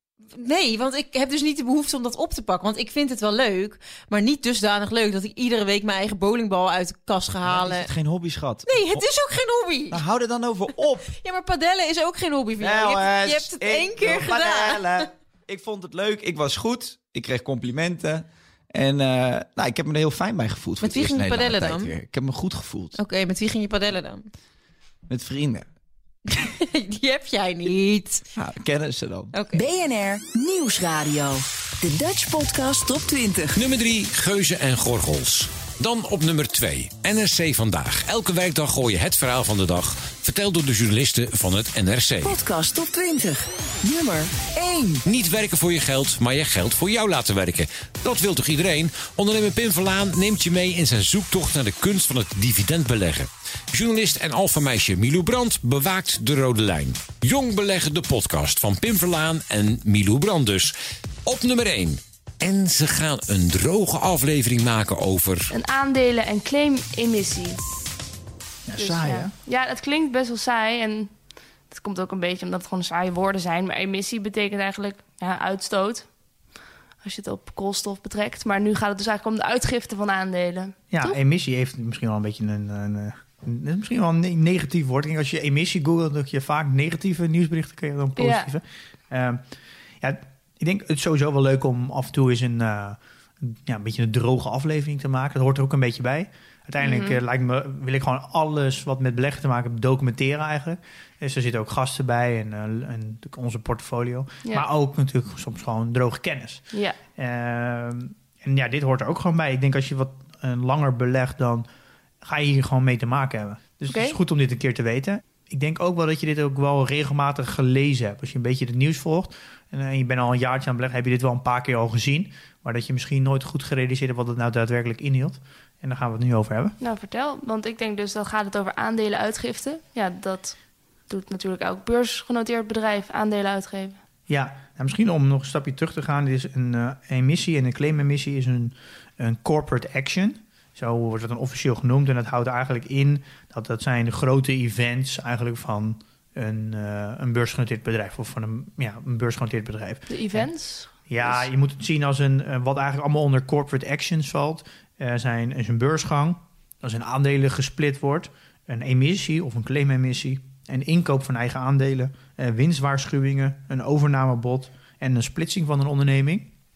Nee, want ik heb dus niet de behoefte om dat op te pakken. Want ik vind het wel leuk, maar niet dusdanig leuk... dat ik iedere week mijn eigen bowlingbal uit de kast ga halen. Is het geen hobby, schat? Nee, het is ook geen hobby. Nou, hou er dan over op. Ja, maar padellen is ook geen hobby van jou. Je hebt, je hebt het één keer gedaan. padellen. Ik vond het leuk, ik was goed, ik kreeg complimenten. En eh, nou, ik heb me er heel fijn bij gevoeld. voor Met wie ging je padellen dan? weer. Ik heb me goed gevoeld. Oké, met wie ging je padellen dan? Met vrienden. Die heb jij niet. Ja, kennen ze dan. BNR Nieuwsradio. De Dutch Podcast Top 20. Nummer 3, Geuzen en Gorgels. Dan op nummer 2, NRC Vandaag. Elke werkdag gooi je het verhaal van de dag. Verteld door de journalisten van het NRC. Podcast Top 20. Nummer 1. Niet werken voor je geld, maar je geld voor jou laten werken. Dat wil toch iedereen? Ondernemer Pim Verlaan neemt je mee in zijn zoektocht naar de kunst van het dividendbeleggen. Journalist en alfameisje Milou Brandt bewaakt de rode lijn. Jong beleggen de podcast van Pim Verlaan en Milou Brandt dus. Op nummer 1. En ze gaan een droge aflevering maken over... Een aandelen- en claim-emissie. Ja, Dus, saai, ja. hè? Ja, het klinkt best wel saai. En het komt ook een beetje omdat het gewoon saaie woorden zijn. Maar emissie betekent eigenlijk ja, uitstoot. Als je het op koolstof betrekt. Maar nu gaat het dus eigenlijk om de uitgifte van aandelen. Ja, Toch? emissie heeft misschien wel een beetje een, een, een, een- het is misschien wel een ne- negatief woord. Ik denk als je emissie googelt, dat je vaak negatieve nieuwsberichten krijgt dan positieve. Ja. ja, ik denk het is sowieso wel leuk om af en toe eens een, eh, ja, een beetje een droge aflevering te maken. Dat hoort er ook een beetje bij. Uiteindelijk Mhm. eh, lijkt me, wil ik gewoon alles wat met beleggen te maken heeft documenteren eigenlijk. Dus er zitten ook gasten bij en, eh, en natuurlijk onze portfolio. Ja. Maar ook natuurlijk soms gewoon droge kennis. Ja. Ehm, en ja, dit hoort er ook gewoon bij. Ik denk als je wat langer belegt, dan ga je hier gewoon mee te maken hebben. Dus het is goed om dit een keer te weten. Ik denk ook wel dat je dit ook wel regelmatig gelezen hebt. Als je een beetje het nieuws volgt en eh, je bent al een jaartje aan het beleggen, heb je dit wel een paar keer al gezien. Maar dat je misschien nooit goed gerealiseerd hebt wat het nou daadwerkelijk inhield. En daar gaan we het nu over hebben. Nou, vertel. Want ik denk dus, dan gaat het over aandelenuitgifte. Ja, dat doet natuurlijk elk beursgenoteerd bedrijf aandelen uitgeven. Ja, nou, misschien om nog een stapje terug te gaan. Dit is een eh, emissie en een claimemissie is een, een corporate action. Zo wordt het dan officieel genoemd. En dat houdt eigenlijk in dat dat zijn de grote events eigenlijk van een, eh, een beursgenoteerd bedrijf. Of van een, ja, een beursgenoteerd bedrijf. De events. Ja, je moet het zien als een, eh, wat eigenlijk allemaal onder corporate actions valt. Eh zijn, is een beursgang, als een aandelen gesplit wordt, een emissie of een claimemissie, een inkoop van eigen aandelen, winstwaarschuwingen, een overnamebod en een splitsing van een onderneming.